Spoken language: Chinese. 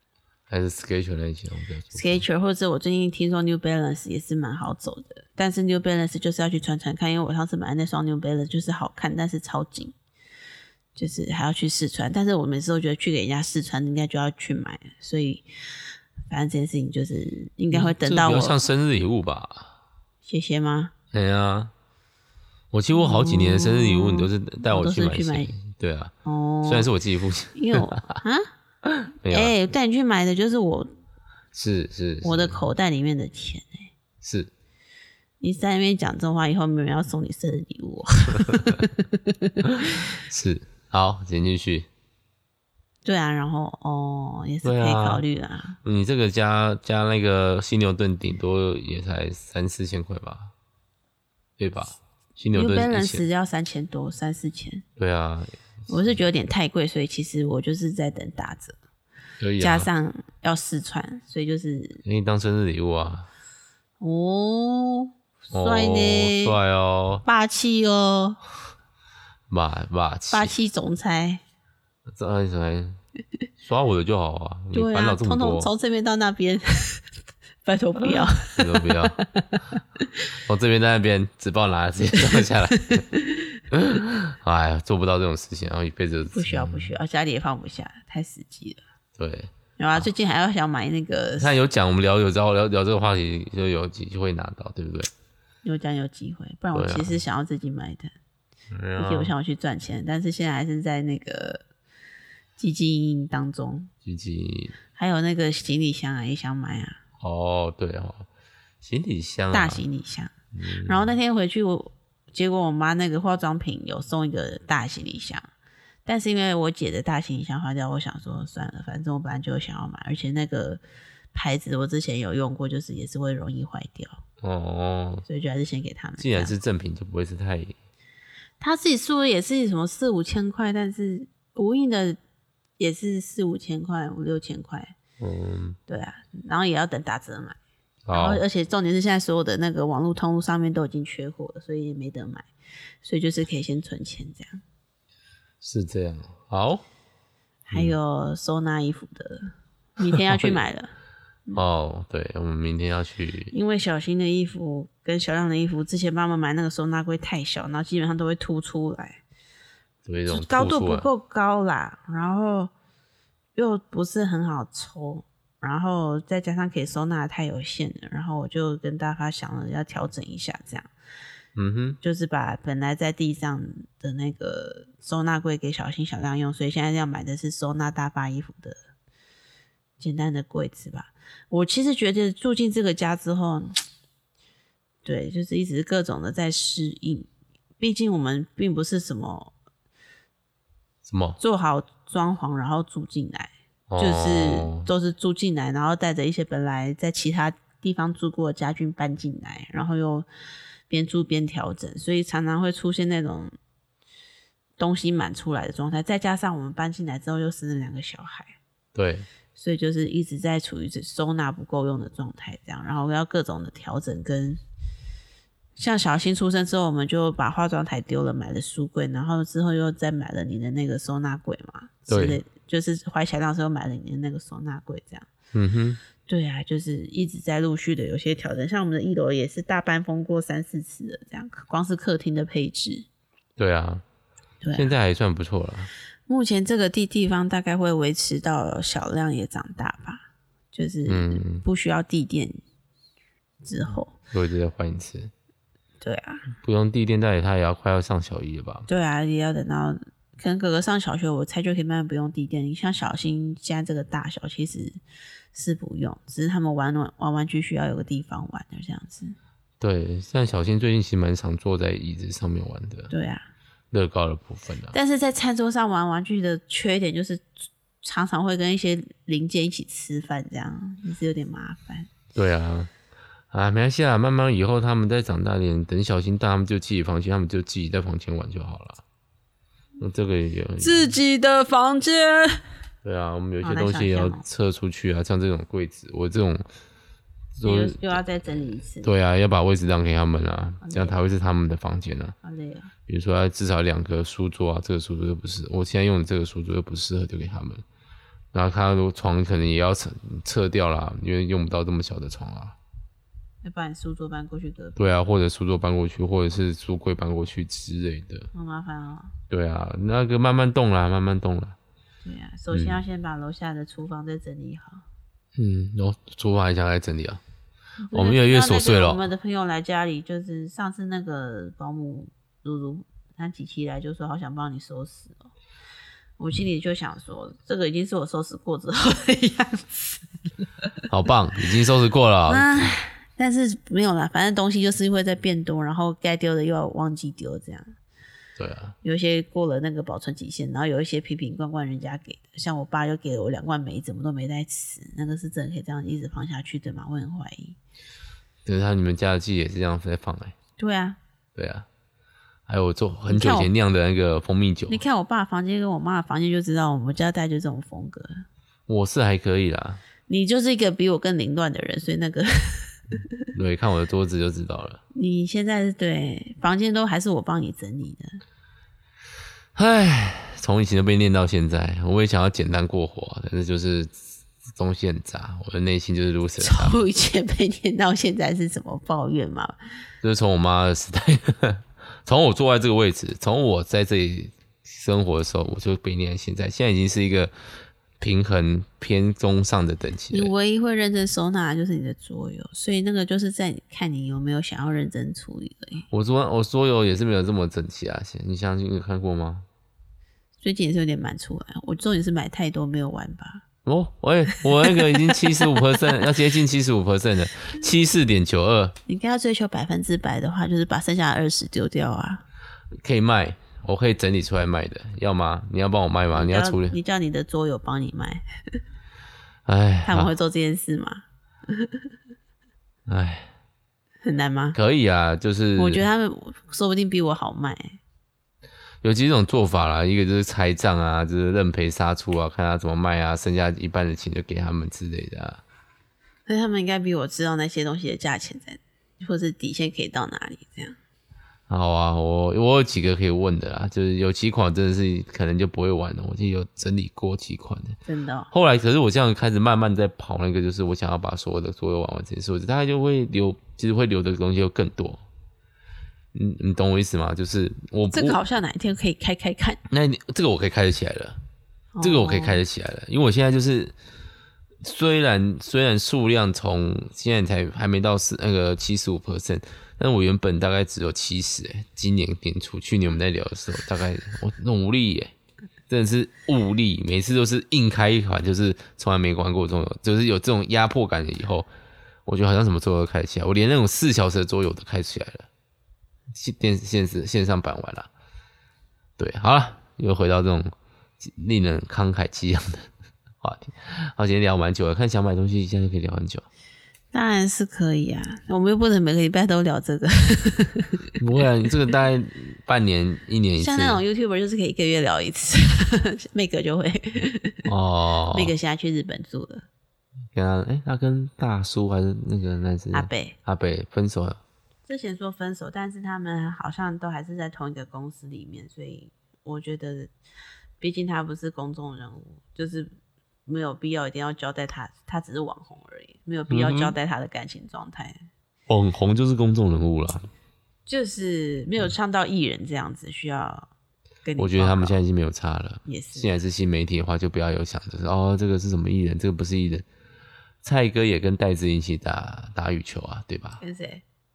还是 Sketch 那一些，我比较喜 Skechers 或者我最近听说 New Balance 也是蛮好走的，但是 New Balance 就是要去穿穿看，因为我上次买的那双 New Balance 就是好看，但是超紧，就是还要去试穿。但是我每次都觉得去给人家试穿，应该就要去买，所以反正这件事情就是应该会等这嗯到我个比较像生日礼物吧？谢谢吗？对啊，我几乎好几年的生日礼物，你都是带我去嗯我都是去买鞋，对啊，哦，虽然是我自己付钱，因为我啊，没有啊，哎、带你去买的就是我是是我的口袋里面的钱、欸、是是你在那边讲这种话，以后没有人要送你生日礼物哦、是，好，请继续， 对啊，然后哦也是可以对啊考虑啊，你这个加加那个犀牛顿，顶多也才三四千块吧，对吧？犀牛有顿人一死千，要三千多三四千，对啊，我是觉得有点太贵，所以其实我就是在等打折，可以啊，加上要试穿，所以就是可以当生日礼物啊，哦哦帅呢，帅哦，霸气哦，霸霸气，霸气总裁。这哎哎刷我的就好啊， 你对烦啊，恼这么统统多，从这边到那边， 拜托 不要。你都 不要，从这边到那边只帮我拿 直接放下来， 哎呀，做不到这种事情，然后一辈子不需要，不需要，啊家里也放不下，太实际了。对。然后、啊、最近还要想买那个，他有讲，我们聊有之后聊聊这个话题，就有机会拿到，对不对？有讲有机会，不然我对啊啊其实想要自己买的，而且我想要去赚钱，但是现在还是在那个基金当中，以及还有那个行李箱啊也想买啊，哦，对哦，行李箱、啊、大行李箱。嗯然后那天回去我，结果我妈那个化妆品有送一个大行李箱，但是因为我姐的大行李箱坏掉，我想说算了，反正我本来就想要买，而且那个牌子我之前有用过，就是也是会容易坏掉，哦，所以就还是先给他们。既然这样是正品，就不会是太他自己说也是什么四五千块，但是无印的也是四五千块、五六千块，嗯对啊，然后也要等打折买。然好后，呃而且重点是现在所有的那个网络通路上面都已经缺货了，所以没得买，所以就是可以先存钱这样。是这样。好还有收纳衣服的，明天要去买了，嗯哦，对，我们明天要去，因为小新的衣服跟小亮的衣服，之前帮他们买那个收纳柜太小，然后基本上都会凸出来，有一就种啊高吐度出不来够高啦，然后又不是很好抽。然后再加上可以收纳得太有限了，然后我就跟大发想了要调整一下，这样。嗯哼，就是把本来在地上的那个收纳柜给小新小亮用，所以现在要买的是收纳大发衣服的简单的柜子吧。我其实觉得住进这个家之后，对，就是一直各种的在适应。毕竟我们并不是什么什么？做好装潢然后住进来，就是哦都是住进来，然后带着一些本来在其他地方住过的家具搬进来，然后又边住边调整，所以常常会出现那种东西满出来的状态。再加上我们搬进来之后又生了两个小孩，对，所以就是一直在处于这收纳不够用的状态，这样，然后要各种的调整跟。像小新出生之后，我们就把化妆台丢了，买了书柜，然后之后又再买了你的那个收纳柜嘛，之对类，就是怀小亮的时候买了你的那个收纳柜，这样。嗯哼，对啊，就是一直在陆续的有些调整，像我们的一楼也是大搬风过三四次的，这样，光是客厅的配置，对啊，对啊现在还算不错了。目前这个地地方大概会维持到小亮也长大吧，就是嗯不需要地垫之后，我一直在换一次，对啊，不用地垫带，他也要快要上小一了吧？对啊，也要等到可能哥哥上小学，我猜就可以慢慢不用地垫。你像小新现在这个大小，其实是不用，只是他们玩玩玩玩具需要有个地方玩的这样子。对，像小新最近其实蛮常坐在椅子上面玩的，对啊，乐高的部分啊。但是在餐桌上玩玩具的缺点就是，常常会跟一些零件一起吃饭，这样也是有点麻烦。对啊，啊，没关系啦，慢慢以后他们再长大点，等小新大，他们就自己房间，他们就自己在房间玩就好了。那这个也自己的房间，对啊，我们有一好些难东想西也要象哦撤出去啊，像这种柜子，我这种又说又要再整理一次，对啊，要把位置让给他们啊，这样才会是他们的房间啊。好累哦。比如说，要至少两个书桌啊，这个书桌又不是，我现在用的这个书桌又不适合，就给他们。然后他的床可能也要撤撤掉啦，因为用不到这么小的床啊。要把你书桌搬过去隔壁，对啊，或者书桌搬过去，或者是书柜搬过去之类的。好麻烦哦。对啊，那个慢慢动啦，慢慢动啦。对啊，首先要先把楼下的厨房再整理好。嗯，然后厨房还想来整理啊？我我们越来越琐碎了我们的朋友来家里，就是上次那个保姆如如，她几期来就说好想帮你收拾哦。我心里就想说，这个已经是我收拾过之后的样子。 好棒，已经收拾过了。 啊，但是没有啦，反正东西就是会在变多，然后该丢的又要忘记丢，这样。对啊，有一些过了那个保存期限，然后有一些瓶瓶罐罐人家给的，像我爸就给了我两罐梅子，我都没在吃，那个是真的可以这样一直放下去的吗？我很怀疑。但是他你们家的鸡也是这样在放哎、对啊，对啊，还有我做很久以前酿的那个蜂蜜酒你，看我爸房间跟我妈的房间就知道，我们家大概就这种风格。我是还可以啦，你就是一个比我更凌乱的人，所以那个 对，看我的桌子就知道了。你现在是对房间都还是我帮你整理的。唉，从以前就被念到现在，我也想要简单过活，但是就是东西很杂，我的内心就是如此的杂， 从以前被念到现在是怎么抱怨嘛？就是从我妈的时代， 从我坐在这个位置，从我在这里生活的时候，我就被念到现在，现在已经是一个平衡偏中上的等级你了。唯一会认真收纳的就是你的桌游，所以那个就是在你看你有没有想要认真处理而已。我桌我桌游也是没有这么整齐啊，你相信你看过吗？最近也是有点满出来，我重点是买太多没有玩吧。哦，喂、我那个已经七十五 percent，要接近七十五 percent 了，七四点九二你应该要追求百分之百的话，就是把剩下的二十丢掉啊！可以卖，我可以整理出来卖的，要吗？你要帮我卖吗？你要叫处理？你叫你的桌友帮你卖，哎，他们好会做这件事吗？哎，很难吗？可以啊，就是我觉得他们说不定比我好卖、有几种做法啦，一个就是拆账啊，就是认赔杀出啊，看他怎么卖啊，剩下一半的钱就给他们之类的、啊。所以他们应该比我知道那些东西的价钱在，或是底线可以到哪里这样。好啊，我我有几个可以问的啦，就是有几款真的是可能就不会玩了，我记得有整理过几款的。真的、哦，后来可是我这样开始慢慢在跑那个，就是我想要把所有的所有玩完这件事，我大概就会留，其实会留的东西又更多。你你懂我意思吗？就是我不这个好像哪一天可以开开看。那你这个我可以开得起来了，这个我可以开哦得起来了，因为我现在就是虽然虽然数量从现在才还没到四那个七十五 percent，但我原本大概只有七十哎，今年年初去年我们在聊的时候，大概我努力耶、真的是无力，每次都是硬开一款，就是从来没玩过这种，就是有这种压迫感以后，我觉得好像什么桌游都开得起来，我连那种四小时的桌游都开起来了，线电线是线上版玩了。对，好了，又回到这种令人慷慨激昂的 话题。好，今天聊蛮久了，看想买东西一下就可以聊很久。当然是可以啊，我们又不能每个礼拜都聊这个。不会啊，你这个大概半年、一年一次像那种 YouTuber 就是可以一个月聊一次， 妹哥就会，哦。妹哥现在去日本住了，跟他，哎、他跟大叔还是那个那是阿北。阿北分手了。之前说分手，但是他们好像都还是在同一个公司里面，所以我觉得，毕竟他不是公众人物，就是没有必要一定要交代他，他只是网红而已，没有必要嗯哼交代他的感情状态，网红就是公众人物了，就是没有唱到艺人这样子需要跟你嗯报告。我觉得他们现在已经没有差了。也是现在是新媒体的话，就不要有想着说哦，这个是什么艺人，这个不是艺人。蔡哥也跟戴志颖一起打打羽球啊，对吧？跟谁？